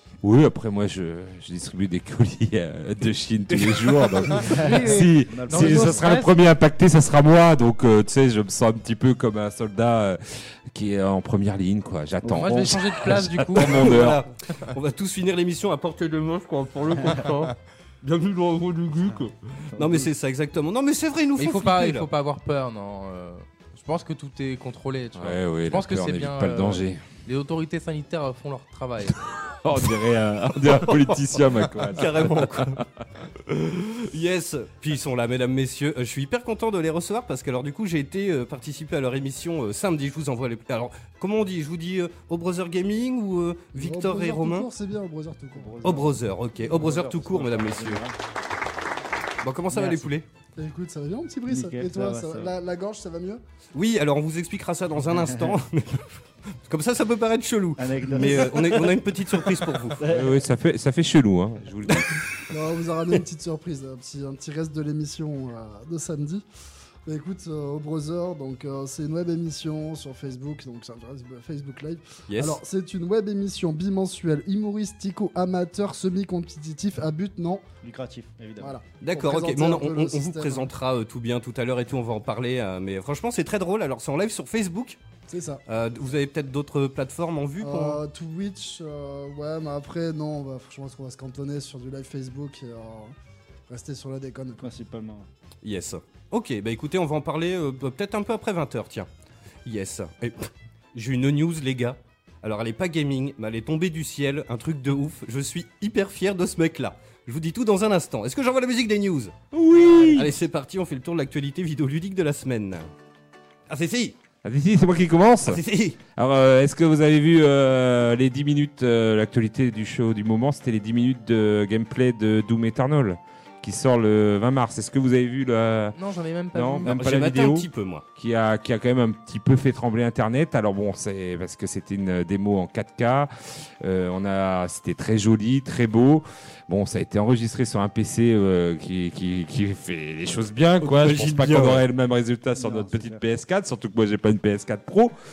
Oui, après moi je, je distribue des colis euh, de Chine tous les jours. donc, si On a le si droit. ça sera le premier impacté, ça sera moi. Donc euh, tu sais, je me sens un petit peu comme un soldat euh, qui est en première ligne quoi. J'attends. Moi je On- vais changer de place du coup. j'attends mon Voilà. heure. On va tous finir l'émission à portée de main, je crois, pour le contrat. Bienvenue dans le roi du geek. Non, mais c'est ça, exactement. Non, mais c'est vrai, ils nous Mais il font faut pas, flipper, il là. faut pas avoir peur, non. euh, Je pense que tout est contrôlé. Tu vois. Ouais, ouais, Je pense la que peur c'est n'évite bien, Pas le euh, danger. Les autorités sanitaires euh, font leur travail. On dirait un, on dirait un politicien, ma quoi. Carrément, quoi. yes. Puis ils sont là, mesdames, messieurs. Euh, je suis hyper content de les recevoir parce que, alors, du coup, j'ai été euh, participer à leur émission euh, samedi. Je vous envoie les. Alors, comment on dit Je vous dis euh, au Brother Gaming ou euh, Victor Brother et tout Romain court, C'est bien, au Brother tout court. Au Brother, ok. Au Brother tout court, mesdames, messieurs. Bon, comment ça va, les Merci. poulets Eh, Écoute, ça va bien, mon petit Brice Nickel, Et toi, ça va, ça ça va va. La, la gorge, ça va mieux Oui, alors, on vous expliquera ça dans un instant. Comme ça, ça peut paraître chelou. Anecdote. Mais euh, on, est- on a une petite surprise pour vous. oui, ça fait, ça fait chelou, hein. Je vous le dis. Non, on vous a ramené une petite surprise, un petit, un petit reste de l'émission euh, de samedi. Bah, écoute, euh, au Brother, donc euh, c'est une web émission sur Facebook, donc c'est un vrai Facebook Live. Yes. Alors, c'est une web émission bimensuelle, humoristico, amateur, semi-compétitif, à but non. Lucratif, évidemment. Voilà. D'accord, Pour ok. présenter Mais on, un peu on- le on vous système. présentera euh, tout bien tout à l'heure et tout, on va en parler. euh, mais franchement, c'est très drôle. Alors, c'est en live sur Facebook. C'est ça. Euh, vous avez peut-être d'autres plateformes en vue pour... Euh, Twitch, euh, ouais, mais après, non, bah, je pense qu'on va se cantonner sur du live Facebook et euh, rester sur la déconne. Principalement. Yes. Ok, bah écoutez, on va en parler euh, bah, peut-être un peu après 20h, tiens. Yes. Et- J'ai une news, les gars. Alors elle est pas gaming, mais elle est tombée du ciel, un truc de ouf. Je suis hyper fier de ce mec-là. Je vous dis tout dans un instant. Est-ce que j'envoie la musique des news Oui Allez, c'est parti, on fait le tour de l'actualité vidéoludique de la semaine. Ah, c'est si Ah, si, si, c'est moi qui commence. Ah, c'est si Alors, euh, est-ce que vous avez vu euh, les 10 minutes, euh, l'actualité du show du moment, c'était les 10 minutes de gameplay de Doom Eternal qui sort le 20 mars. Est-ce que vous avez vu la, Non, j'en ai même pas Non, vu. même pas J'ai la maté vidéo. un petit peu, moi. qui a, qui a quand même un petit peu fait trembler Internet. Alors bon, c'est parce que c'était une démo en 4K. Euh, on a, c'était très joli, très beau. Bon, ça a été enregistré sur un PC euh, qui, qui, qui fait les choses bien, quoi. Je pense Imagine pas bien, qu'on ouais. aurait le même résultat sur Non, notre c'est petite PS4, surtout que moi j'ai pas une PS4 Pro.